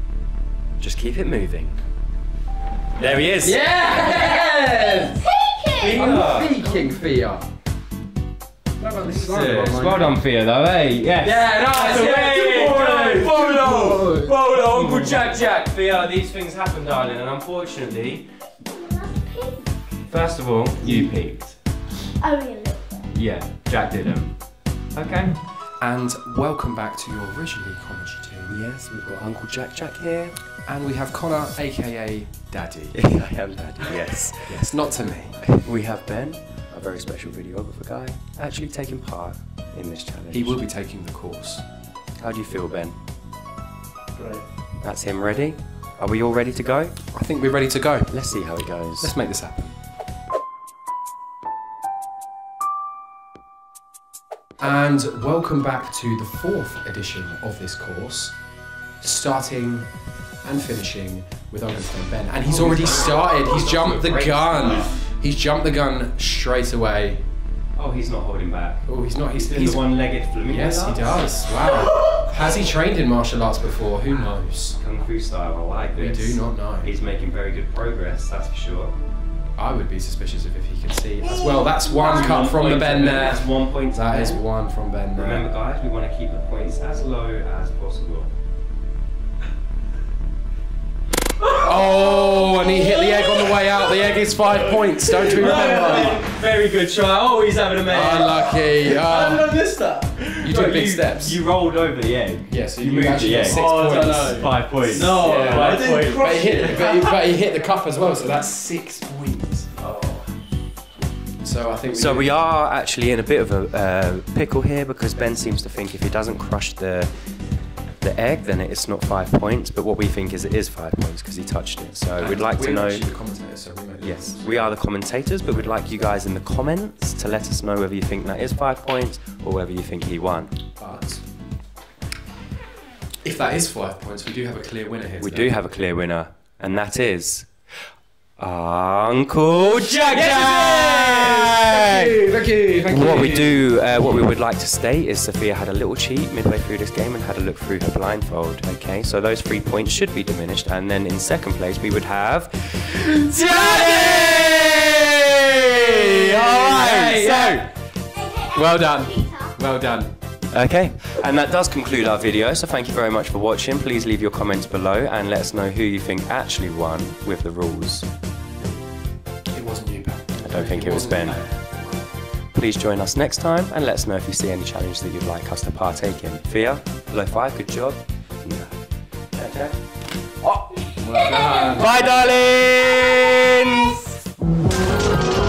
Just keep it moving. There he is. Yes! Peeking. I'm peeking, Thea. What about this slander on my Well name? done, Thea, though, hey? Yes. Yeah, nice. Yeah, good boy. Well Good done. boy. Uncle Jack Jack. Thea, these things happen, darling, and unfortunately, That's pink. first of all, you peaked. Oh, Only a little bit. Yeah, Jack didn't. Okay. And welcome back to your originally comedy team. Yes, we've got Uncle Jack Jack here. And we have Connor, aka Daddy. I am Daddy, yes. Yes, not to me. We have Ben, a very special videographer guy, actually taking part in this challenge. He will be taking the course. How do you feel, Ben? Great. That's him ready? Are we all ready to go? I think we're ready to go. Let's see how it goes. Let's make this happen. And welcome back to the fourth edition of this course, starting and finishing with Uncle friend Ben. And he's already oh, started. He's jumped the gun. He's jumped the gun straight away. Oh, he's not holding back. Oh, he's not. He's, He's, he's the one-legged flamingo. Yes, he does. Wow. Has he trained in martial arts before? Who knows? Kung Fu style, I like We this. do not know. He's making very good progress, that's for sure. I would be suspicious of if he could see as well. That's one cut from the Ben there. That's one point That is one from Ben there. Remember, guys, we want to keep the points as low as possible. Oh, and he hit the egg on the way out. The egg is five points. Don't you remember? Very good try. Oh, he's having a man. Unlucky. Oh, I uh, miss that? You took big steps. You rolled over the egg. yeah, so you you, moved the egg. six Oh, I don't points. Five points. No, Yeah. I didn't Five But crush he, hit, but, he, but he hit the cup as well, so that's six points. So I think. So we are actually in a bit of a uh, pickle here because Ben seems to think if he doesn't crush the the egg, then it's not five points. But what we think is it is five points because he touched it. So we'd And like to we're know. Actually the commentators, so we make the Yes, we are the commentators, but we'd like you guys in the comments to let us know whether you think that is five points or whether you think he won. But if that is five points, we do have a clear winner here. We today. do have a clear winner, and that is Uncle Jack Thank you, thank you, thank you. What we do, uh, what we would like to state is Sophia had a little cheat midway through this game and had a look through her blindfold. Okay, so those three points should be diminished, and then in second place we would have Daddy. All right, so. Well done. Well done. Okay, and that does conclude our video. So thank you very much for watching. Please leave your comments below and let us know who you think actually won with the rules. It wasn't you, Ben. I don't think it was wasn't Ben. Please join us next time and let us know if you see any challenge that you'd like us to partake in. Fia, low five, good job. No. Okay. Well. Bye, darlings!